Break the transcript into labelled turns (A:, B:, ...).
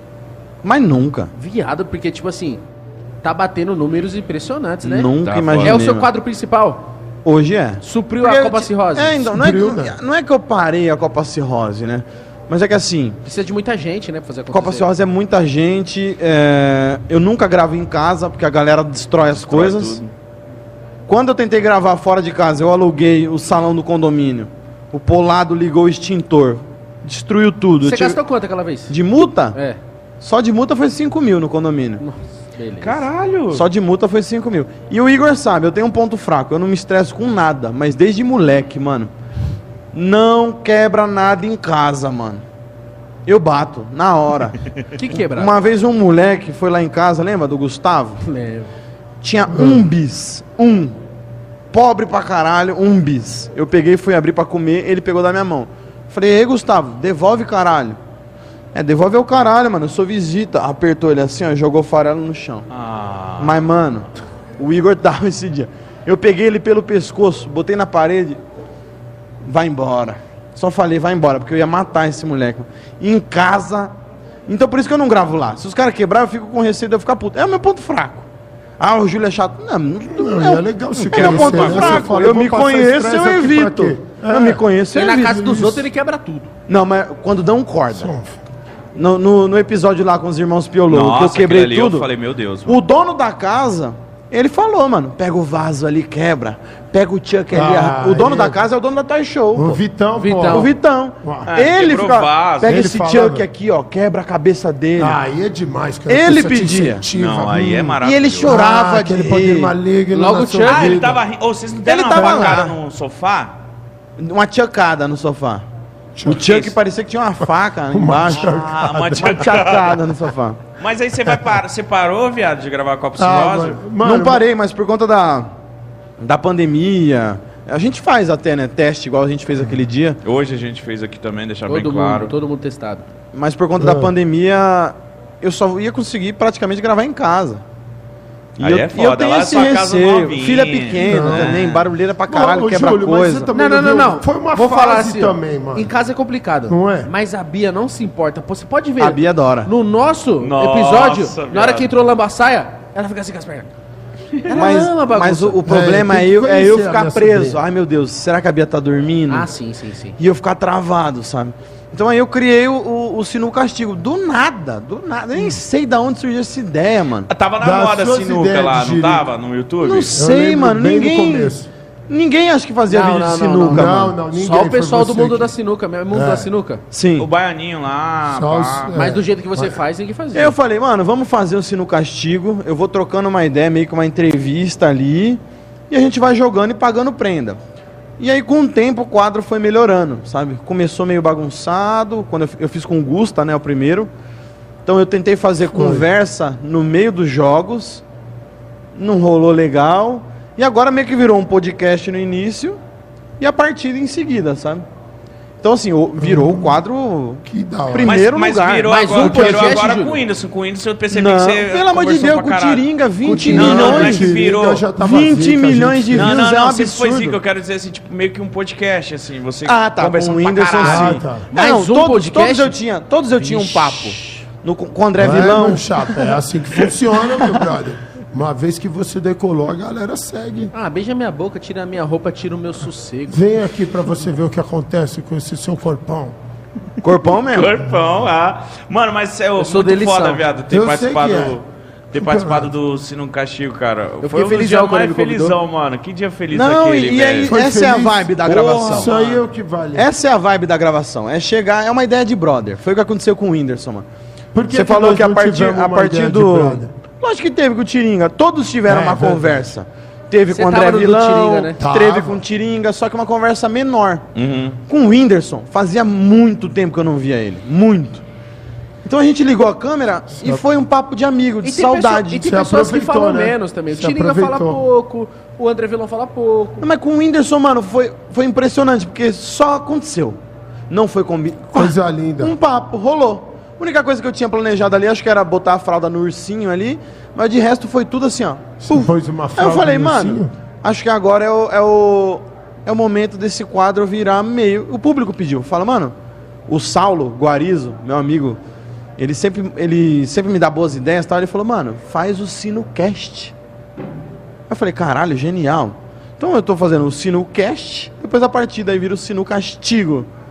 A: Mas nunca.
B: Viado, porque, tipo assim, tá batendo números impressionantes, né?
A: Nunca
C: Tá
A: imaginei.
B: É o seu
A: mano.
B: quadro principal.
A: Hoje é.
B: Supriu
A: Porque
B: a
A: eu
B: Copa
A: ti-
B: Cirrose.
A: É, então, não é,
D: Supriu,
A: que,
D: cara.
A: não é que eu parei a Copa Cirrose, né? Mas é que assim,
B: Precisa de muita gente, né, pra fazer acontecer.
A: Copa Cirrose é muita gente. é, Eu nunca gravo em casa, porque a galera destrói as coisas.
C: tudo.
A: Quando eu tentei gravar fora de casa, eu aluguei o salão do condomínio. O Polado ligou o extintor. Destruiu tudo. Eu
B: Você
A: tive-
B: gastou quanto aquela vez?
A: De multa?
B: É.
A: Só de multa foi 5 mil no condomínio.
B: Nossa, beleza.
D: Caralho!
A: Só de multa foi 5 mil. E o Igor sabe, eu tenho um ponto fraco, eu não me estresso com nada, mas desde moleque, mano. Não quebra nada em casa, mano. Eu bato, na hora.
B: Que quebra?
A: Uma vez um moleque foi lá em casa, lembra do Gustavo?
B: É.
A: Tinha um bis. Um. Pobre pra caralho, um bis. Eu peguei, fui abrir pra comer, ele pegou da minha mão. Falei, ei, Gustavo, devolve caralho. É, devolve é o caralho, mano, eu sou visita. Apertou ele assim, ó, jogou farelo no chão.
D: Ah,
A: Mas, mano, o Igor tava esse dia. Eu peguei ele pelo pescoço, botei na parede. Vai embora. Só falei, vai embora, porque eu ia matar esse moleque. Em casa. Então por isso que eu não gravo lá. Se os caras quebrarem, eu fico com receio de eu ficar puto. É o meu ponto fraco. Ah, o Júlio é chato. Não, não,
D: Não,
A: é,
D: é legal se
A: é meu
D: conhecer,
A: ponto
D: né? Você
A: fraco.
D: fala,
A: eu
D: eu vou
A: me
D: passar
A: conheço,
D: estresse
A: eu
D: aqui pra
A: evito.
D: quê?
A: Eu
D: É.
A: me conheço, eu
B: E na
A: evito.
B: casa dos
D: isso.
B: outros ele quebra tudo.
A: Não, mas quando dão corda.
D: sofre.
A: No, no, no episódio lá com os irmãos Piolô, que eu
C: Nossa,
A: quebrei
C: aquele ali,
A: tudo.
C: Eu falei, meu Deus. mano.
A: O dono da casa, ele falou, mano, pega o vaso ali, quebra. Pega o Chuck ali.
D: Ah,
A: arra- o dono
D: é.
A: da casa é o dono da Toy Show.
D: O
A: pô.
D: Vitão,
B: Vitão.
A: O
D: pô.
A: Vitão.
D: Ah,
A: ele
C: quebrou
A: fica,
C: o vaso.
A: pega
D: Ele
A: esse
D: falava.
A: Chuck aqui, ó, quebra a cabeça dele.
D: Ah, aí é demais, cara.
A: Ele
D: Isso te
A: pedia.
D: incentiva.
C: Não, aí é
D: Hum.
C: maravilhoso.
A: E ele chorou. Chorava
D: Ah, aquele
A: de
D: poder
A: rir.
D: maligno.
B: Logo
D: na
B: o
D: sua
B: Chuck.
C: Ah, ele
D: vida.
C: tava rindo. Ô, vocês não
A: Ele
C: deram uma
A: tava lá.
C: pancada no sofá?
A: Uma tchacada no sofá. O
D: Chuck.
A: Chuck parecia que tinha uma faca embaixo.
C: Ah, uma
A: Uma tchacada no sofá.
C: Mas aí você vai parar. Você parou, viado, de gravar Copa
D: Ah,
C: Cirrose?
D: mano, mano,
A: Não parei, mas por conta da, da pandemia. A gente faz até, né? Teste, igual a gente fez aquele dia.
C: Hoje a gente fez aqui também, deixar
B: Todo
C: Tá bem
B: mundo,
C: claro.
B: todo mundo testado.
A: Mas por conta
D: Ah.
A: da pandemia, eu só ia conseguir praticamente gravar em casa. E,
C: Aí
A: eu,
C: é
A: e
C: foda,
A: eu tenho
C: lá é
A: esse
C: sua casa
A: receio.
C: novinha.
A: Filha pequena
D: Não.
A: também, barulheira pra
D: Não,
A: caralho,
D: ô,
A: quebra
D: Júlio, mas
A: coisa.
D: você tá também viu? Foi uma
B: Vou
D: fase
B: falar assim, ó,
D: também, mano.
B: Em casa é complicado.
D: Não é?
B: Mas a Bia não se importa. Pô, Você pode ver.
A: A Bia adora.
B: No nosso
C: Nossa,
B: episódio, na hora
C: viado.
B: que entrou Lamba Saia, ela fica assim com as pernas. Ela
A: Mas,
B: ama a bagunça.
A: mas o, o problema
D: tem
A: é,
D: que
A: eu, é eu
D: conhecer a
A: ficar
D: minha
A: preso.
D: sobrinha.
A: Ai meu Deus, será que a Bia tá dormindo?
B: Ah, sim, sim, sim.
A: E eu ficar travado, sabe? Então aí eu criei o, o, o Sinu Castigo. Do nada, do nada. Eu
D: Hum.
A: nem sei da onde surgiu essa ideia, mano.
C: Ah, Tava na
D: Das
C: moda
D: suas
C: sinuca
D: ideias
C: lá,
D: de
C: não
D: jirico.
C: tava? No YouTube?
A: Não
D: Eu
A: sei,
D: lembro
A: mano.
D: bem do
A: Ninguém.
D: começo.
A: Ninguém acho que fazia
B: Não,
A: vídeo
B: não,
A: de
B: não, não,
A: sinuca, mano.
D: Não, não, ninguém.
B: Só o
D: foi
B: pessoal do
D: você
B: mundo
D: que-
B: da sinuca, mesmo, mundo
D: É.
B: da sinuca.
A: Sim.
C: O baianinho lá. pá.
D: Só os- É.
B: Mas do jeito que você faz, tem que fazer.
A: Eu falei, mano, vamos fazer o sino castigo. Eu vou trocando uma ideia, meio que uma entrevista ali. E a gente vai jogando e pagando prenda. E aí, com o tempo, o quadro foi melhorando, sabe? Começou meio bagunçado. Quando eu, fi- eu fiz com o Gusta, né, o primeiro. Então eu tentei fazer conversa no meio dos jogos. Não rolou legal. E agora meio que virou um podcast no início. E a partida em seguida, sabe? Então, assim, o- virou o quadro
D: Que da hora.
A: Primeiro-
C: Mas, mas
A: lugar.
C: virou
B: Mais
C: agora,
B: um podcast,
C: virou agora
B: Júlio?
C: com o Whindersson. Com o Whindersson eu percebi
A: não,
C: que você.
A: pelo amor de
C: conversou
A: Deus,
C: pra caralho.
A: Cotiringa, 20
D: Não,
C: não,
A: milhões.
C: que virou.
D: Eu já tava
A: 20
D: zica,
A: milhões
D: gente.
A: de
C: Não, não,
A: Views é um
C: não, se isso foi
A: absurdo.
C: zica, eu quero dizer assim, tipo, meio que um podcast, assim, você
A: Ah, tá, com o
C: pra
A: Whindersson
C: caralho.
A: sim.
D: Ah, tá.
A: Não,
B: Mais um
A: todos,
B: podcast?
A: todos eu tinha, todos eu tinha um papo. No, com com o André
D: É,
A: Vilão.
D: mano, chato, é assim que funciona, meu brother. Uma vez que você decolou, a galera segue.
B: Ah, beija minha boca, tira a minha roupa, tira o meu sossego.
D: Vem aqui pra você ver o que acontece com esse seu corpão.
A: Corpão mesmo.
C: Corpão, ah. Mano, mas é
B: Eu sou
C: muito
B: delição.
C: foda, viado, ter
D: Eu sei
C: participado,
D: que é.
C: ter participado do Sino Castigo, cara.
B: fiquei
C: Foi um dos
B: felizão
C: dias
B: quando ele
C: mais
B: me convidou.
C: felizão, mano. Que dia feliz
A: Não,
C: aquele,
A: e, e aí,
C: velho.
D: Foi
A: essa é a
D: feliz?
A: vibe da
D: Porra,
A: gravação.
D: Isso aí é o que vale.
A: Essa é a vibe da gravação. É chegar, é uma ideia de brother. Foi o que aconteceu com o Whindersson, mano.
D: Por que
A: Você
D: que
A: falou
D: nós
A: que a
D: não
A: partir,
D: tivemos
A: a
D: uma
A: partir
D: ideia de
A: do.
D: brother?
A: Lógico que teve com o Tiringa. Todos tiveram
D: É,
A: uma
D: verdade.
A: conversa. Teve
B: Você
A: com o André
B: tava no do
A: Vilão,
B: Tiringa, né?
A: teve
D: Tava.
A: com o Tiringa, só que uma conversa menor.
C: Uhum.
A: Com o Whindersson, fazia muito tempo que eu não via ele. Muito. Então a gente ligou a câmera e foi um papo de amigo, de saudade.
B: pessoa- e tem
D: Você
B: pessoas que
D: aproveitou,
B: falam
D: né?
B: menos também. O
D: Você
B: Tiringa fala
D: aproveitou.
B: pouco, o André Vilão fala pouco.
A: Não, mas com o Whindersson, mano, foi, foi impressionante, porque só aconteceu. Não foi combinado.
D: Coisa linda.
A: Um papo, rolou. A única coisa que eu tinha planejado ali, acho que era botar a fralda no ursinho ali, mas de resto foi tudo assim, ó.
D: Você pôs uma
A: Aí eu
D: fralda
A: falei,
D: no
A: mano,
D: ursinho?
A: acho que agora é o, é o é o momento desse quadro virar meio. O público pediu. Fala, mano, o Saulo Guarizo, meu amigo, ele sempre, ele sempre me dá boas ideias e tal. Ele falou, mano, faz o SinoCast. Eu falei, caralho, genial. Então eu tô fazendo o SinoCast, depois a partir daí vira o Sino Castigo.